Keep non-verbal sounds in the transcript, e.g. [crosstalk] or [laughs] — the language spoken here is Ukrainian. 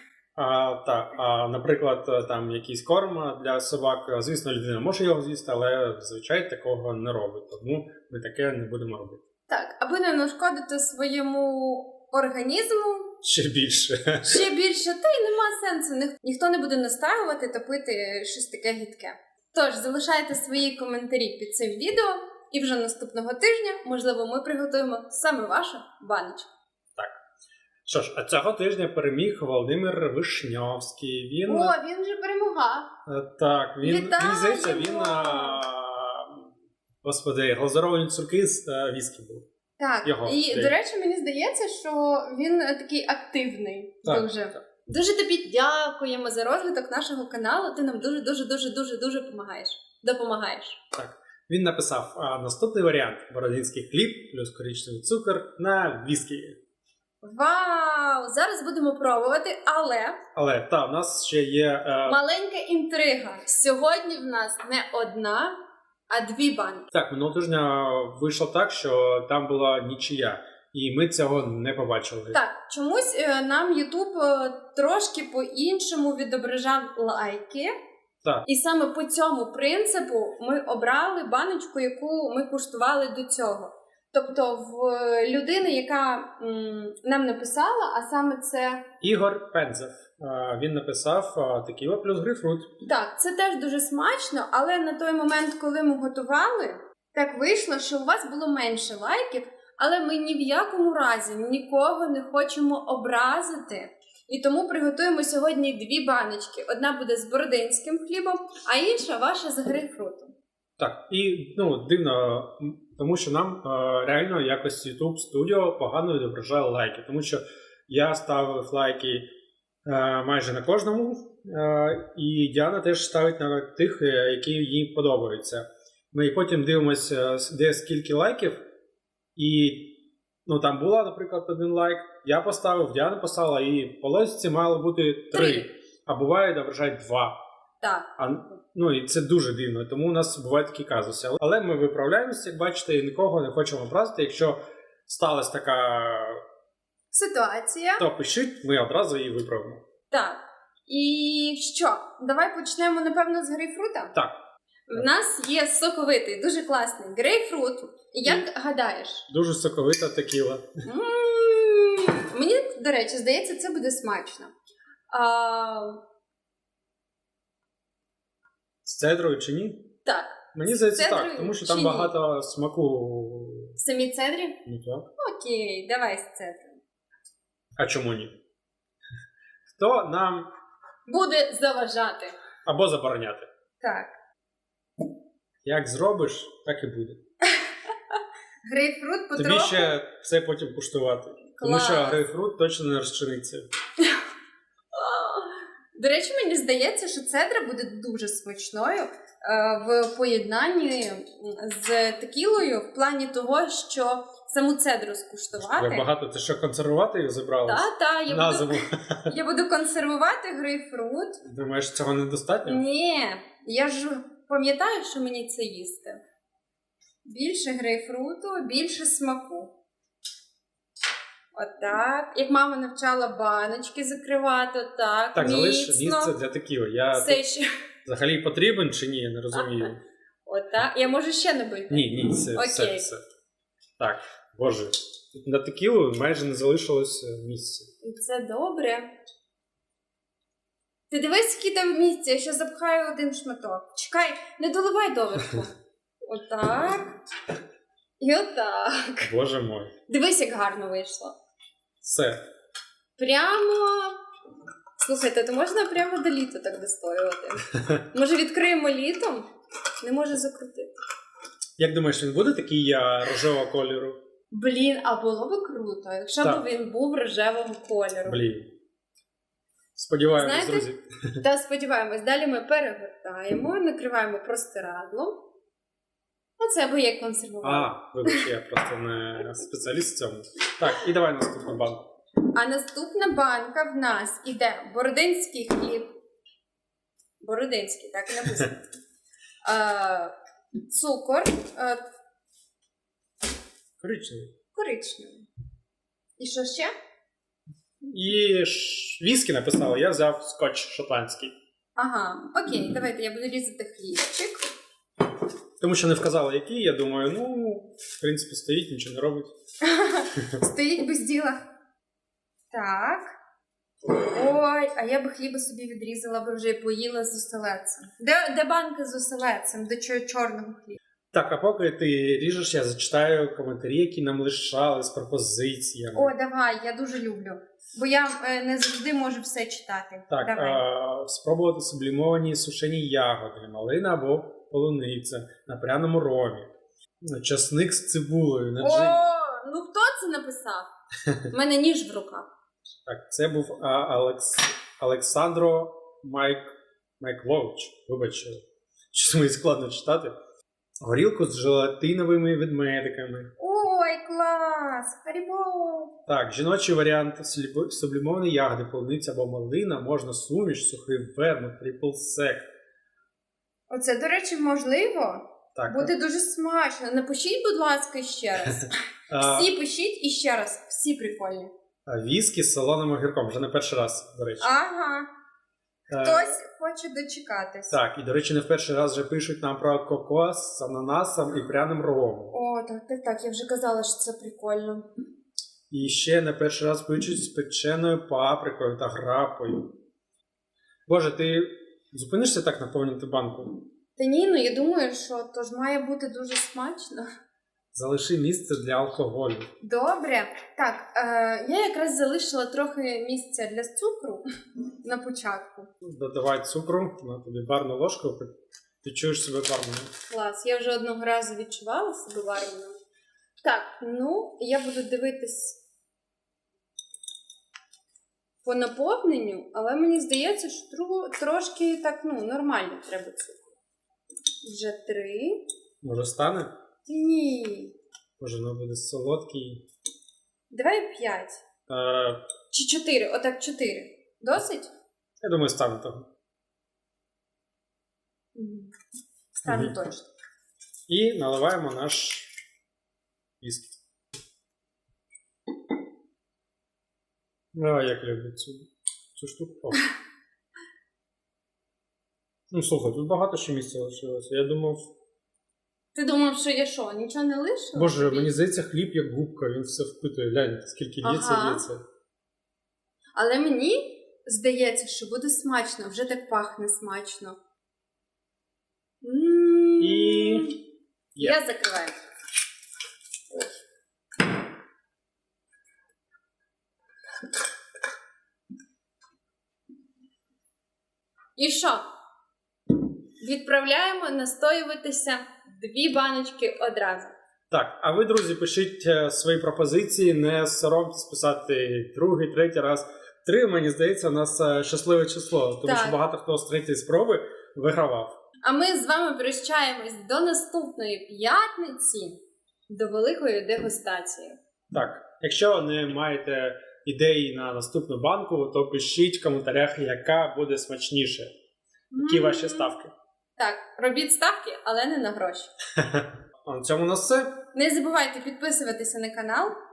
А, так, а, наприклад, там якийсь корм для собак. Звісно, людина може його з'їсти, але зазвичай такого не робить. Тому ми таке не будемо робити. Так, аби не нашкодити своєму організму Ще більше. ще більше, та й нема сенсу. Ніх- ніхто не буде настаювати та пити щось таке гідке. Тож залишайте свої коментарі під цим відео, і вже наступного тижня, можливо, ми приготуємо саме вашу баночку. Що ж, а цього тижня переміг Володимир Вишньовський. Він О, він вже перемагав. Е, Так, він, Вітаємо! він здається, він. А... Господи, глазуровані цурки з е, віскі був. Так, Його і стиль. до речі, мені здається, що він е, такий активний. Так, дуже. так. Дуже тобі дякуємо за розвиток нашого каналу. Ти нам дуже, дуже, дуже, дуже, дуже допомагаєш. Допомагаєш. Він написав а, наступний варіант: бородинський хліб плюс коричневий цукор на віскі. Вау! Зараз будемо пробувати, але Але та, в нас ще є. Е, маленька інтрига. Сьогодні в нас не одна, а дві банки. Так, минулого тижня вийшло так, що там була нічия, і ми цього не побачили. Так, чомусь е, нам Ютуб е, трошки по-іншому відображав лайки. Так. І саме по цьому принципу ми обрали баночку, яку ми куштували до цього. Тобто, в е, людини, яка м, нам написала, а саме це Ігор Пензев. Е, він написав е, текіла плюс грейпфрут. Так, це теж дуже смачно, але на той момент, коли ми готували, так вийшло, що у вас було менше лайків, Але ми ні в якому разі нікого не хочемо образити. І тому приготуємо сьогодні дві баночки. Одна буде з бородинським хлібом, а інша ваша з грейпфрутом. Так, і ну, дивно, м, тому що нам е, реально якось YouTube Studio погано відображає лайки, тому що я ставив лайки е, майже на кожному, е, і Діана теж ставить на тих, які їй подобаються. Ми потім дивимося, де скільки лайків, і ну, там була, наприклад, один лайк, я поставив, Діана поставила, і по логіці мало бути три, Три. а буває відображають два. Так. А, ну і це дуже дивно, тому у нас бувають такі казуси. Але ми виправляємося, як бачите, і нікого не хочемо образити. Якщо сталася така, Ситуація. то пишіть, ми одразу її виправимо. Так. І що? Давай почнемо, напевно, з грейпфрута. Так. В нас є соковитий, дуже класний грейпфрут. Як гадаєш? Дуже соковита текіла. М, Мені, до речі, здається, це буде смачно. А, З цедрою чи ні? так, Мені здається, так, тому що там ні? багато смаку. в самій цедрі? Ну так. Окей, давай з цедрою. А чому ні? Хто нам Буде заважати. або забороняти? Так. Як зробиш, так і буде. [laughs] Грейпфрут Тобі потроху. ще все потім куштувати. Тому що грейпфрут точно не розчиниться. До речі, мені здається, що цедра буде дуже смачною е, в поєднанні з текілою в плані того, що саму цедру Ви скуштувати. багато ти що консервувати їх зібрали? Та, та, я На буду, зиму. [laughs] я буду консервувати грейпфрут. Думаєш, цього недостатньо? Ні, я ж пам'ятаю, що мені це їсти. Більше грейпфруту, більше смаку. Отак. Як мама навчала баночки закривати, отак. Так, залиш міцно. місце для текіли. Я Все тут ще. взагалі потрібен чи ні, я не розумію. Отак. Я можу ще набити. Ні, ні, це все, Окей. все. Так, боже. Тут на текілу майже не залишилось е, місця. І це добре. Ти дивись, скільки там місця, я ще запхаю один шматок. Чекай, не доливай доверху. [laughs] Отак. І отак. Боже мой. Дивись, як гарно вийшло. Все. Прямо. Слухайте, то можна прямо до літа так достоювати. [laughs] Може, відкриємо літом? Не може закрутити. Як думаєш, він буде такий а, рожевого кольору? Блін, а було би круто, якщо Так. б він був рожевого кольору. Блін. Сподіваємось, Знаєте, друзі. Та сподіваємось, далі ми перегортаємо, накриваємо простирадлом. Оце би як консервувати. А, вибач, я просто не спеціаліст в цьому. Так, і давай наступну банку. А наступна банка в нас іде бородинський хліб. Бородинський, так і написано. [laughs] Е, цукор е, Коричневий. коричневий. І що ще? І ш... віскі написала, я взяв скотч шотландський. Ага, окей, давайте я буду різати хлібчик. Тому що не вказала, який, я думаю, ну, в принципі, стоїть, нічого не робить. [laughs] Стоїть без діла. Так. Ой, а я би хліба собі відрізала, би вже і поїла з оселедцем. Де, де банка з оселедцем? До чого чорного хліба? Так, а поки ти ріжеш, я зачитаю коментарі, які нам лишали з пропозиціями. О, давай, я дуже люблю. Бо я е, не завжди можу все читати. Так, давай. а, спробувати сублімовані сушені ягоди, малина або полуниця на пряному ромі, часник з цибулею на О, джині. ну хто це написав? У мене ніж в руках. Так, це був а, Алекс... Олександро Майк... Майклович. Вибач, щось мені складно читати. Горілку з желатиновими ведмедиками. Ой, клас! Харібо! Так, жіночий варіант сублімовані ягоди, полуниця або малина, можна суміш, сухий вермут, трипл сек. Оце, до речі, можливо. Так, Буде дуже смачно. Напишіть, будь ласка, ще [laughs] раз. Всі пишіть і ще раз. Всі прикольні. віскі з солоним огірком, вже не перший раз, до речі. Ага. Е, Хтось хоче дочекатись. Так, і до речі, не в перший раз вже пишуть нам про кокос з ананасом і пряним ромом. О, так, так, так. Я вже казала, що це прикольно. І ще не перший раз пишуть з печеною паприкою та грапою. Боже, ти зупинишся так наповнити банку? Та ні, ну я думаю, що то ж має бути дуже смачно. залиши місце для алкоголю. Добре. Так, е, я якраз залишила трохи місця для цукру на початку. Додавай цукру, на тобі барну ложку, ти- чуєш себе барменом. Клас, я вже одного разу відчувала себе вареною. Так, ну я буду дивитись по наповненню, але мені здається, що трошки так ну, нормально треба цукру. Вже три. Може стане? Ні. Може воно буде солодкий. Давай п'ять. Е, Чи чотири? Отак чотири. Досить? я думаю, стане того. Стане Мгм. точно. І наливаємо наш віскі. А, як люблю цю, цю штуку. [laughs] Ну, слухай, тут багато ще місця лишилося. Я думав, Ти думав, що я що, нічого не лишила? боже, тобі? мені здається, хліб як губка, він все впитує. Глянь, скільки лється, Ага. лється. Але мені здається, що буде смачно, вже так пахне смачно. М. І є. Я закриваю. І що? Відправляємо настоюватися дві баночки одразу. Так, а ви, друзі, пишіть е, свої пропозиції, не соромтесь писати другий, третій раз. Три, мені здається, у нас е, щасливе число, тому Так. що багато хто з третьої спроби вигравав. А ми з вами прощаємось до наступної п'ятниці, до великої дегустації. Так, якщо не маєте ідеї на наступну банку, то пишіть в коментарях, яка буде смачніше. Які ваші ставки. Так, робіть ставки, але не на гроші. [laughs] А на цьому у нас все. Не забувайте підписуватися на канал.